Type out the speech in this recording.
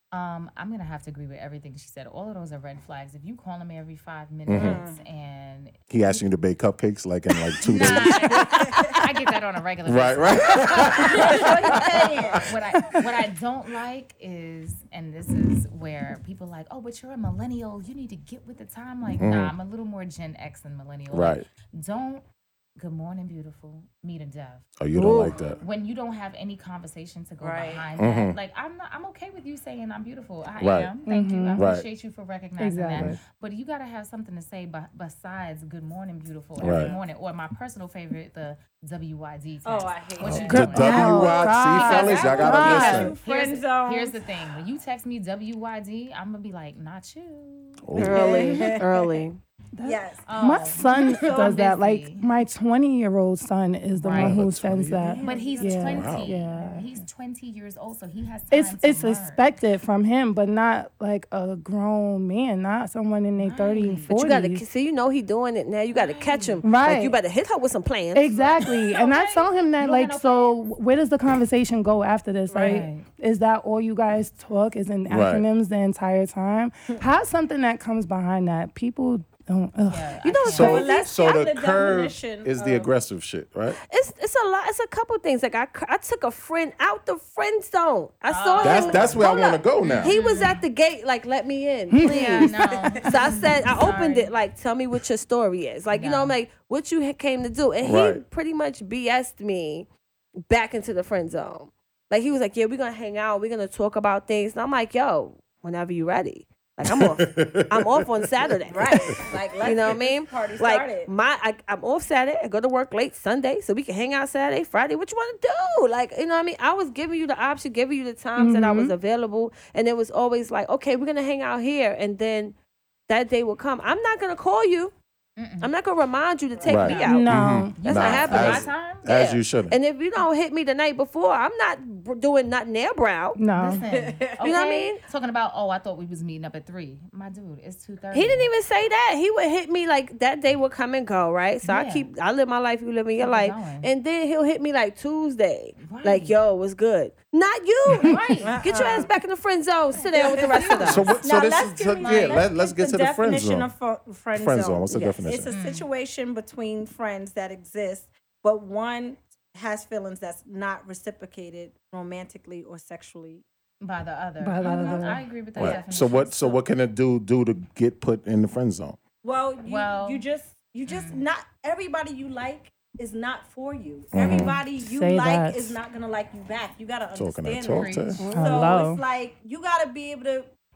Um, I'm gonna have to agree with everything she said. All of those are red flags. If you call me every five Mm-hmm. minutes and He asked you to bake cupcakes like in like two nah, days. I get that on a regular. Right, right. basis. what I what I don't like is, and this is where people like, oh, but you're a millennial. You need to get with the time. Like, nah, I'm a little more Gen X than millennial. Like, Mm-hmm. Right. Don't. Good morning, beautiful. Me to death. Oh, you don't like that. when you don't have any conversation to go Right. behind that. Like I'm not I'm okay with you saying I'm beautiful. I Mm-hmm. Right. Mm-hmm. am. Thank you. I Right. appreciate you for recognizing Exactly. that. But you gotta have something to say be- besides good morning beautiful Right. every morning. Or my personal favorite, the WYD text. Oh, I hate What that. The you doing? Good- WYT God. fellas, y'all gotta God. listen. Friend Here's, zone. here's the thing. Oh. When you text me WYD, I'm gonna be like, not you. early, early. That- Yes. My son so does that. busy. Like my 20 year old son is the Right. one who That's sends crazy. that. But he's Yeah. 20. Wow. Yeah. He's 20 years old, so he has time It's to it's learn. expected from him, but not like a grown man, not someone in their 30 and 40s. But you gotta see, you know he doing it now. You gotta catch him. Like Right. you better hit her with some plans. Exactly. And I told him that, You don't like, have no so where does the conversation go after this? Right. Like, is that all you guys talk is in Right. acronyms the entire time? Have something that comes behind that. People don't. Ugh. You know what's So, crazy? that's so not the the curve definition is the aggressive shit, right? It's it's a lot. It's a couple things. Like I, cr- I took a friend out the friend zone. I Ah. saw That's him. that's where I Hold want to up. go now. He was at the gate, like, let me in, please. Mm. Yeah, no. So I said, I opened it, like, tell me what your story is. Like, you know, I'm like, what you ha- came to do. And he Right. pretty much BS'd me back into the friend zone. Like, he was like, yeah, we're going to hang out. We're going to talk about things. And I'm like, yo, whenever you're ready. Like, I'm off. I'm off on Saturday. Right. Like, let's You know get what I mean? this Party like started. my, I, I'm off Saturday. I go to work late Sunday, so we can hang out Saturday, Friday. What you want to do? Like, you know what I mean? I was giving you the option, giving you the times that I was available, and it was always like, okay, we're gonna hang out here, and then that day will come. I'm not gonna call you. I'm not gonna remind you to take Right. me out. No. Mm-hmm. not That's not happening. happening. As, time? as Yeah. you shouldn't. And if you don't hit me the night before, I'm not b- doing nothing there, brow. No. Listen, You know what I okay? mean? Talking about, oh, I thought we was meeting up at three. My dude, it's two thirty. He didn't even say that. He would hit me like that day would come and go, right? So I Yeah. keep I live my life, you live in your Keep it life. going. And then he'll hit me like Tuesday. Like, Right. yo, what's good? Not you. right. Get your ass back in the friend zone. Sit down with the rest of us. so what, so Now, this let's is get so, into- yeah. Let, let's get to the friend definition zone. Of fo- friend, Friend zone. zone. What's the It's a Mm. definition? situation between friends that exists, but one has feelings that's not reciprocated romantically or sexually. By the other. By the Mhm, other. I agree with that Right. definition. So what? So what can a dude do to get put in the friend zone? Well, you, Well, you just you just mm. not everybody you like is not for you. Mm-hmm. Everybody you Say like that. is not gonna like you back. You gotta So can I understand talk that. to? Preach. So Hello. it's like you gotta be able to